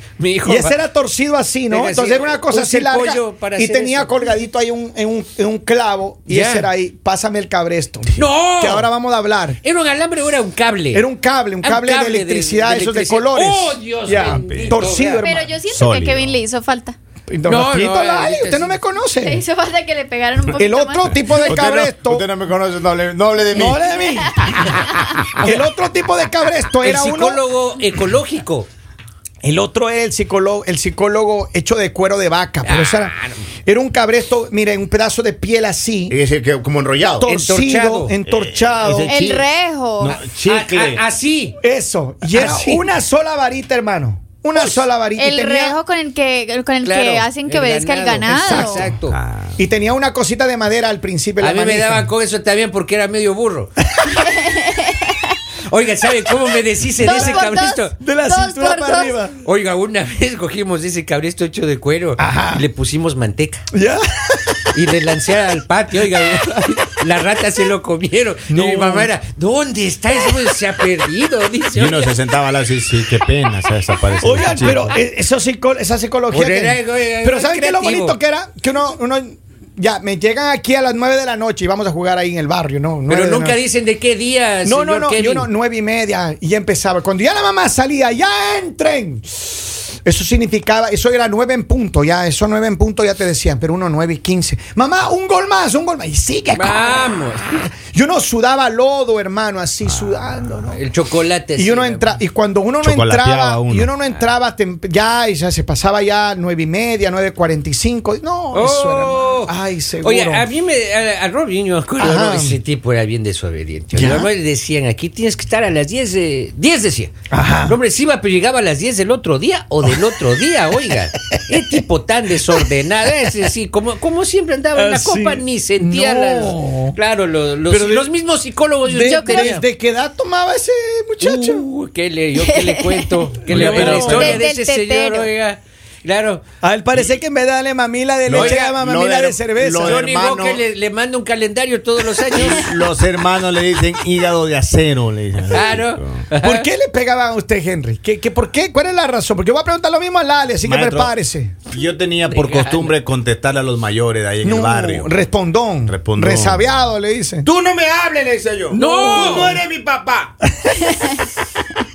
Mi hijo. Y ese va- era torcido así, Era ¿no? así, Entonces era una cosa usa así el larga pollo para y hacer tenía eso. colgadito ahí un, en, un, en un clavo y Ya. ese era ahí, pásame el cabresto. ¡No! Que ahora vamos a hablar. ¿Era un alambre o era un cable? Era un cable, un Ah, un cable, cable de de- electricidad, de esos de electricidad. colores. ¡Oh, Dios Ya, bendito! torcido, Pero Pero hermano. yo siento Sólido. que a Kevin le hizo falta. No, No, repito, no, Lali, ahorita usted no sí. me Le conoce. hizo falta que le pegaran un poquito El otro más. tipo de Usted no- cabresto. Usted no me conoce, no hable, no hable de mí. No hable de mí. El otro tipo de cabresto El era uno. psicólogo ecológico. El otro era el psicólogo, el psicólogo hecho de cuero de vaca. Pero eso era, Claro. era un cabresto, miren, un pedazo de piel así. Es decir, que como enrollado. torcido, Eh, Entorchado. entorchado. Eh, ese El Sí. rejo. Ah, Ah, No, chicle. A- a- Ah, así. Eso. Y era Así. una sola varita, hermano. Una Pues, sola varita. El y, tenía, rejo con el que con el Claro, que hacen que el obedezca el ganado. Exacto. exacto. Ah. y tenía una cosita de madera al principio. la a mí me manija. daban con eso también porque era medio burro. Oiga, ¿sabe cómo me decís de Dos ese por cabrito? dos. De la Dos cintura por para dos. arriba. Oiga, una vez cogimos ese cabrito hecho de cuero, Ajá. le pusimos manteca ¿Ya? y le lancé al patio, oiga. Las ratas se lo comieron. No. Y mi mamá era, ¿dónde está eso? Se ha perdido. Dice, Y uno se sentaba al lado y sí, qué pena, se desaparece. Oigan, pero eh, eso psico- esa psicología. Pero que- era algo- era pero algo ¿saben qué es lo eh, creativo. bonito que era? Que uno, uno. Ya, me llegan aquí a las 9 de la noche y vamos a jugar ahí en el barrio, ¿no? Nueve Pero de la nunca noche. dicen de qué día. No, señor no, no, Kevin. yo no, nueve y media y ya empezaba. Cuando ya la mamá salía, ya entren. Eso significaba, eso era nueve en punto, ya, eso nueve en punto ya te decían, pero uno nueve y quince. Mamá, un gol más, un gol más. Y sigue. Vamos. Yo no sudaba lodo, hermano, así sudando, ¿no? El chocolate. Y sí, uno mi entra, amor. y cuando uno no Chocolateaba entraba, uno. y uno no entraba tem- ya, y ya se pasaba ya nueve y media, nueve cuarenta y cinco. No, eso era. Oh. hermano. Ay, seguro. Oye, a mí me, a, a Robin, yo me acuerdo, Ajá. ¿no? ese tipo era bien desobediente. ¿Ya? Los hombres le decían, aquí tienes que estar a las 10 de... 10 decía. Ajá. El hombre sí iba, pero llegaba a las 10 del otro día o del otro día, oiga. Es tipo tan desordenado, ese sí, como, como siempre andaba en la Ah, sí. copa, ni sentía No. las... Claro, los, los, Pero de- los mismos psicólogos. De- Yo creo- de- ¿De qué edad tomaba ese muchacho? Uh, ¿qué le, yo qué le cuento? ¿Qué Oye, le cuento pero- la historia de Desde el ese señor, tetero. oiga? Claro. Al parecer que en vez de darle mamila de Lo- leche, oiga, le daba lo mamila de- de cerveza. lo de- Johnny hermano- Walker le, le manda un calendario todos los pues, años. Los hermanos le dicen hígado de acero, le dicen. Claro. ¿Por qué le pegaban a usted, Henry? ¿Qué, qué, por qué? ¿Cuál es la razón? Porque yo voy a preguntar lo mismo a Lali, así que Maestro, prepárese. Yo tenía por Legal. costumbre contestarle a los mayores de ahí en el barrio. respondón. Respondón. Resabiado, le dicen. Tú no me hables, le decía yo. No. Tú no eres mi papá.